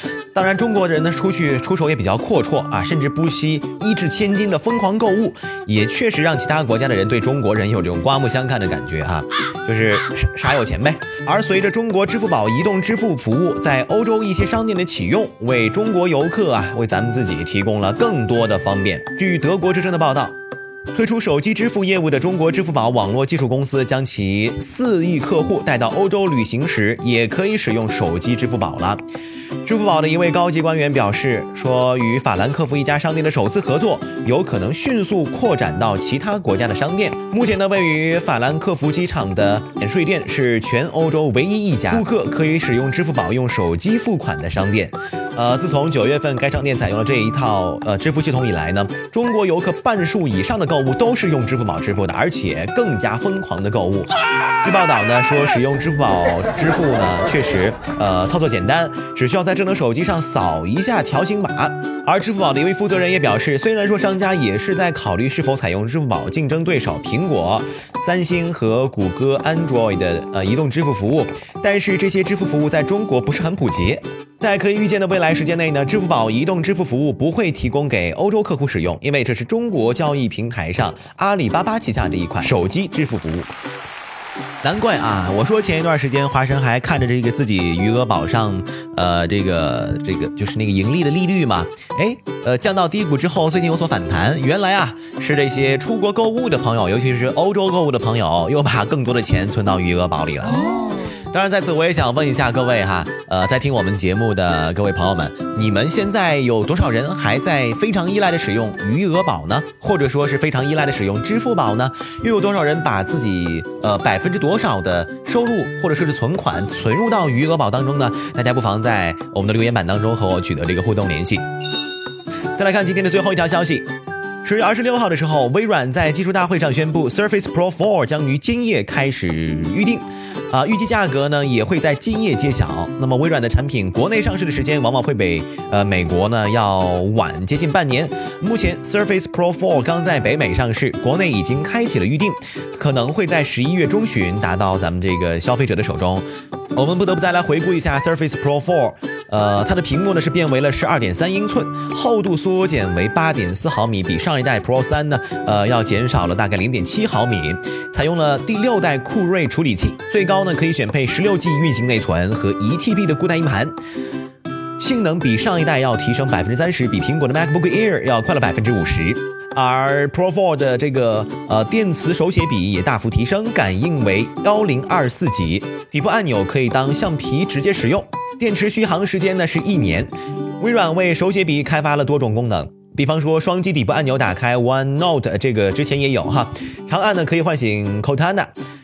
当然，中国人呢出去出手也比较阔绰啊，甚至不惜一掷千金的疯狂购物，也确实让其他国家的人对中国人有这种刮目相看的感觉啊，就是傻有钱呗。而随着中国支付宝移动支付服务在欧洲一些商店的启用，为中国游客啊，为咱们自己提供了更多的方便。据德国之声的报道。推出手机支付业务的中国支付宝网络技术公司，将其四亿客户带到欧洲旅行时，也可以使用手机支付宝了。支付宝的一位高级官员表示说，与法兰克福一家商店的首次合作，有可能迅速扩展到其他国家的商店。目前呢，位于法兰克福机场的免税店是全欧洲唯一一家顾客可以使用支付宝用手机付款的商店。呃，自从九月份该商店采用了这一套呃支付系统以来呢，中国游客半数以上的购物都是用支付宝支付的，而且更加疯狂的购物。据报道呢，说使用支付宝支付呢，确实呃操作简单，只需要要在智能手机上扫一下条形码。而支付宝的一位负责人也表示，虽然说商家也是在考虑是否采用支付宝竞争对手苹果、三星和谷歌 Android 的呃移动支付服务，但是这些支付服务在中国不是很普及。在可以预见的未来时间内呢，支付宝移动支付服务不会提供给欧洲客户使用，因为这是中国交易平台上阿里巴巴旗下的一款手机支付服务。难怪啊，我说前一段时间华生还看着这个自己余额宝上，呃，这个这个就是那个盈利的利率嘛，哎，呃，降到低谷之后，最近有所反弹。原来啊，是这些出国购物的朋友，尤其是欧洲购物的朋友，又把更多的钱存到余额宝里了。当然，在此我也想问一下各位哈，呃，在听我们节目的各位朋友们，你们现在有多少人还在非常依赖的使用余额宝呢？或者说是非常依赖的使用支付宝呢？又有多少人把自己呃百分之多少的收入或者说是存款存入到余额宝当中呢？大家不妨在我们的留言板当中和我取得这个互动联系。再来看今天的最后一条消息，十月二十六号的时候，微软在技术大会上宣布，Surface Pro 4将于今夜开始预定。啊，预计价格呢也会在今夜揭晓。那么微软的产品国内上市的时间往往会比呃美国呢要晚接近半年。目前 Surface Pro 4刚在北美上市，国内已经开启了预定，可能会在十一月中旬达到咱们这个消费者的手中。我们不得不再来回顾一下 Surface Pro 4。呃，它的屏幕呢是变为了十二点三英寸，厚度缩减为八点四毫米，比上一代 Pro 三呢，呃，要减少了大概零点七毫米。采用了第六代酷睿处理器，最高呢可以选配十六 G 运行内存和一 TB 的固态硬盘。性能比上一代要提升百分之三十，比苹果的 MacBook Air 要快了百分之五十。而 Pro 4的这个呃电磁手写笔也大幅提升，感应为幺零二四级，底部按钮可以当橡皮直接使用，电池续航时间呢是一年。微软为手写笔开发了多种功能，比方说双击底部按钮打开 OneNote，这个之前也有哈，长按呢可以唤醒 Cortana。